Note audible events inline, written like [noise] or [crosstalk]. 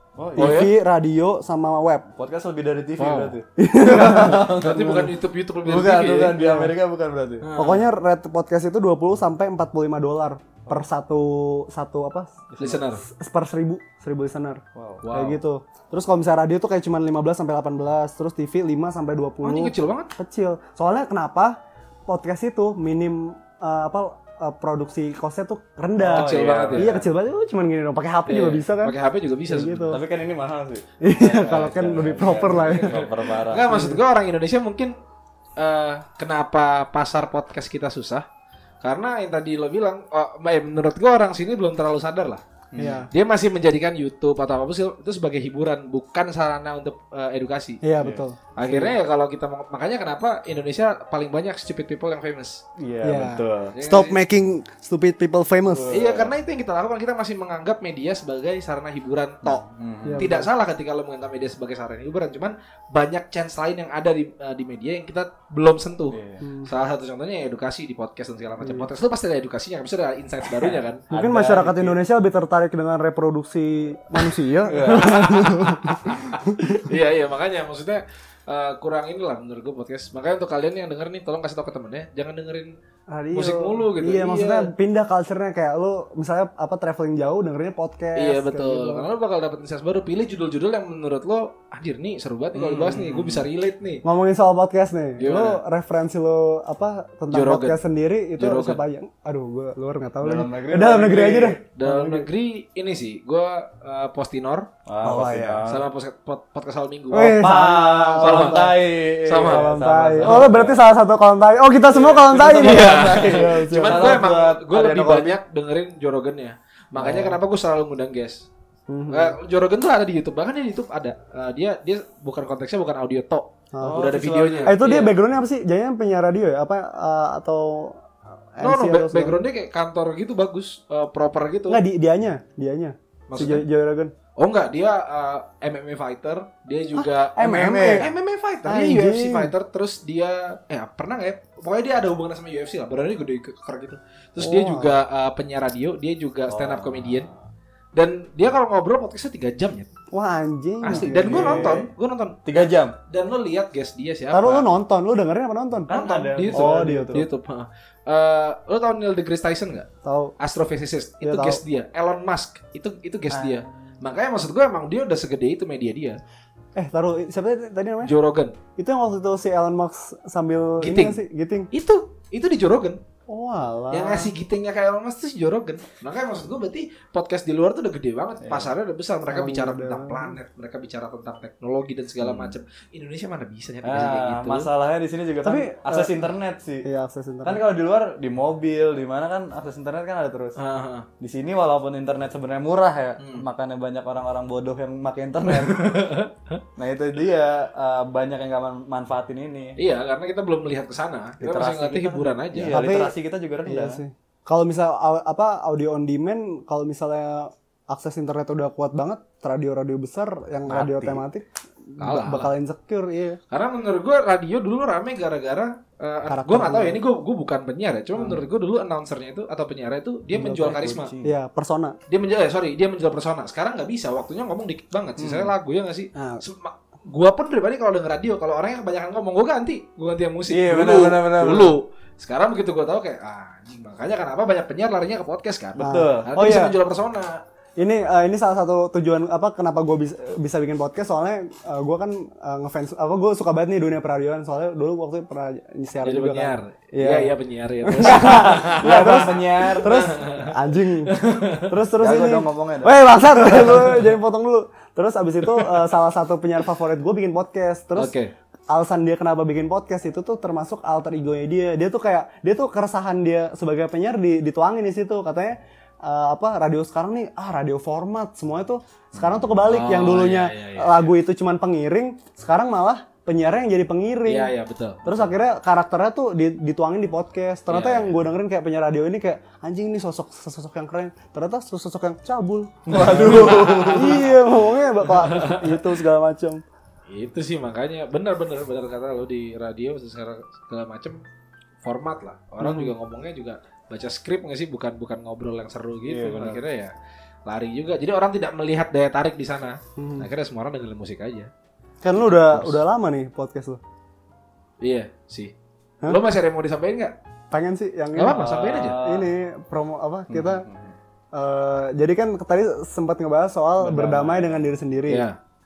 Oh, iya. TV, radio, sama web. Podcast lebih dari TV Wow. berarti. Berarti bukan YouTube YouTube lebih Bukan, tinggi bukan ya? iya. di Amerika bukan berarti. Pokoknya rate podcast itu 20 sampai 45 dolar per satu satu apa? Listener. s- per seribu seribu listener. Wow. Kayak gitu. Terus kalau misalnya radio tuh kayak cuma 15 sampai 18, terus TV 5 sampai 20. Oh, ini kecil banget. Kecil. Soalnya kenapa podcast itu minim eh, apa eh, produksi kosnya tuh rendah. Kecil banget ya. Iya, kecil banget. Lu cuman gini dong, pakai HP juga Iya. bisa kan? Pakai HP juga bisa. Kayak gitu. Tapi kan ini mahal sih. [laughs] Iya, kalau kan lebih proper lah ya. Proper parah. Enggak maksud gue orang Indonesia mungkin eh, kenapa pasar podcast kita susah? Karena yang tadi lo bilang, oh, eh, menurut gue orang sini belum terlalu sadar lah. Iya. Dia masih menjadikan YouTube atau apa sih itu sebagai hiburan, bukan sarana untuk eh, edukasi. Iya, betul. Akhirnya ya kalau kita mau- makanya kenapa Indonesia paling banyak stupid people yang famous. Iya, Iya. betul. Stop making stupid people famous. Iya karena itu yang kita lakukan kita masih menganggap media sebagai sarana hiburan tok. Iya, Tidak salah ketika lo menganggap media sebagai sarana hiburan, cuman banyak chance lain yang ada di eh, di media yang kita belum sentuh. Iya. Iya. Hmm. Salah satu contohnya ya edukasi di podcast dan segala macam podcast itu pasti ada edukasinya, pasti ada insights barunya kan. Mungkin masyarakat Indonesia lebih tertarik dengan reproduksi manusia. [laughs] Iya iya makanya maksudnya eh, kurang inilah menurut gue podcast. Makanya untuk kalian yang denger nih tolong kasih tau ke temennya, jangan dengerin Radio. Musik mulu gitu, Ah, Iya, iya. maksudnya pindah culture-nya kayak lu misalnya apa traveling jauh dengerinnya podcast. Iya kayak betul. gitu. Karena lo bakal dapet insights baru. Pilih judul-judul yang menurut lo, anjir nih seru banget nih kalau dibahas nih, gue bisa relate nih. Ngomongin soal podcast nih, Gimana? lu referensi lu apa tentang Joe Rogan. podcast sendiri itu Joe Rogan. siapa aja? Aduh, gua luar nggak tahu Dalam lagi. negeri, Eh, dalam luar negeri, negeri. aja deh. Dalam negeri ini sih, gue eh, postinor Wah, Oh, pasti iya. mahal. sama pos- pod- podcast hal minggu. Wih, iya. Pam, kolam tai. Sama. Kolam tai. Oh, lu berarti salah satu kolam tai. Oh, kita semua kolam tai. nih. Iya. Cuman Kalau gue emang buat gue Ariana lebih Grande. banyak dengerin Jorogennya. Makanya kenapa gue selalu ngundang guys. Hmm. Eh, Jorogen tuh ada di YouTube, bahkan dia di YouTube ada. Eh, dia dia bukan konteksnya bukan audio tok, udah ada videonya. Eh, itu dia Iya. backgroundnya apa sih? Jadinya penyiar radio ya? Apa eh, atau No, no, MC back- atau backgroundnya kayak kantor gitu bagus, eh, proper gitu. Enggak, di, dianya, dianya. Si Maksudnya? Jo- Joey Rogan. Oh enggak, dia eh, MMA fighter, dia juga Ah, MMA? MMA fighter, Anjing. dia UFC fighter, terus dia eh pernah nggak ya? Pokoknya dia ada hubungan sama UFC lah, badannya gede keker gitu. Terus dia Wah. juga eh, penyiar radio, dia juga stand Oh. up comedian. Dan dia kalau ngobrol podcastnya 3 jam ya. Wah anjing. Iya, Asli. Dan gue Oke. nonton, gue nonton. tiga jam Dan lo lihat guys dia siapa? Taruh lu nonton, lu dengerin apa nonton? kan ada di YouTube. Oh, di Di YouTube. heeh. Eh, lo tau Neil deGrasse Tyson nggak? Tahu. Astrophysicist Iya, itu tahu. guest dia. Elon Musk itu itu guest dia. Makanya maksud gue emang dia udah segede itu media dia. Eh, taruh siapa tadi- tadi namanya? Joe Rogan. Itu yang waktu itu si Elon Musk sambil Giting. Ya ini nggak sih, giting. Itu itu di Joe Rogan. Oh, alah. Yang ngasih gitingnya kayak Elon Musk itu si Joe Rogan. Makanya maksud gue berarti podcast di luar tuh udah gede banget, pasarnya udah besar. Mereka Oh, bicara udah. tentang planet, mereka bicara tentang teknologi dan segala macam. Indonesia mana bisa nyet kayak Ah, gitu. masalahnya di sini juga Tapi, kan akses internet sih Iya, akses internet. kan kalau di luar di mobil di mana kan akses internet kan ada terus Ah, ah. di sini walaupun internet sebenarnya murah ya makanya banyak orang-orang bodoh yang pakai internet [laughs] nah itu dia eh, banyak yang gak man- manfaatin ini Iya, karena kita belum melihat ke sana. Kita Literasi masih ngeliatnya kita- hiburan aja. iya, Tapi- literasi kita Kan? juga rendah Iya sih. Kalau misal au- apa audio on demand, kalau misalnya akses internet udah kuat banget, radio-radio besar yang radio tematik Kalah, ba- bakal insecure, iya. Karena menurut gue radio dulu rame gara-gara Karakter Hmm. gue nggak tahu ya ini gue gue bukan penyiar ya. Cuma menurut gue dulu announcernya itu atau penyiarnya itu dia menjual karisma. Iya, persona. Dia menjual eh, sorry dia menjual persona. Sekarang nggak bisa waktunya ngomong dikit banget. Sisanya lagu ya nggak sih. Ah. Sem- Gua pun pribadi kalau denger radio kalau orang yang kebanyakan ngomong gue ganti gue ganti yang musik Iya, dulu benar, benar, benar. dulu. Sekarang begitu gue tahu kayak ah anjing, makanya kenapa banyak penyiar larinya ke podcast kan. Betul. Karena Oh, dia bisa iya. menjual persona. Ini eh, ini salah satu tujuan apa kenapa gue bisa, bisa bikin podcast soalnya eh, gue kan eh, ngefans apa gue suka banget nih dunia peradioan soalnya dulu waktu pernah siaran Jadi juga kan. penyiar. Iya. Iya iya penyiar [laughs] ya. Iya, terus penyiar Terus anjing. Terus terus Jago ini. dong ngomongnya dong. Weh, bangsat. [laughs] Lu jangan potong dulu. Terus abis itu eh, salah satu penyiar favorit gue bikin podcast. Terus Oke. alasan dia kenapa bikin podcast itu tuh termasuk alter egonya dia. Dia tuh kayak dia tuh keresahan dia sebagai penyiar di, dituangin di situ katanya eh, apa radio sekarang nih ah radio format semuanya tuh sekarang tuh Oh, kebalik yang dulunya iya, iya, lagu itu cuman pengiring sekarang malah penyiarnya yang jadi pengiring Iya iya betul. Terus akhirnya karakternya tuh di- dituangin di podcast. Ternyata Iya, yang gue dengerin kayak penyiar radio ini kayak anjing ini sosok sosok yang keren. Ternyata sosok yang [laughs] cabul. Waduh. [laughs] iya ngomongnya bapak itu Gitu, segala macam. itu sih makanya benar-benar benar kata lo di radio sekarang segala macem format lah orang juga ngomongnya juga baca skrip nggak sih bukan bukan ngobrol yang seru gitu akhirnya ya lari juga jadi orang tidak melihat daya tarik di sana akhirnya semua orang dengerin musik aja Kan lu udah udah lama nih podcast lu. iya sih lo masih ada yang mau disampaikan nggak Pengen sih yang nggak ini, apa-apa Hmm, sampaikan aja ini promo apa kita eh, jadi kan tadi sempat ngebahas soal berdamai dengan diri sendiri. Iya.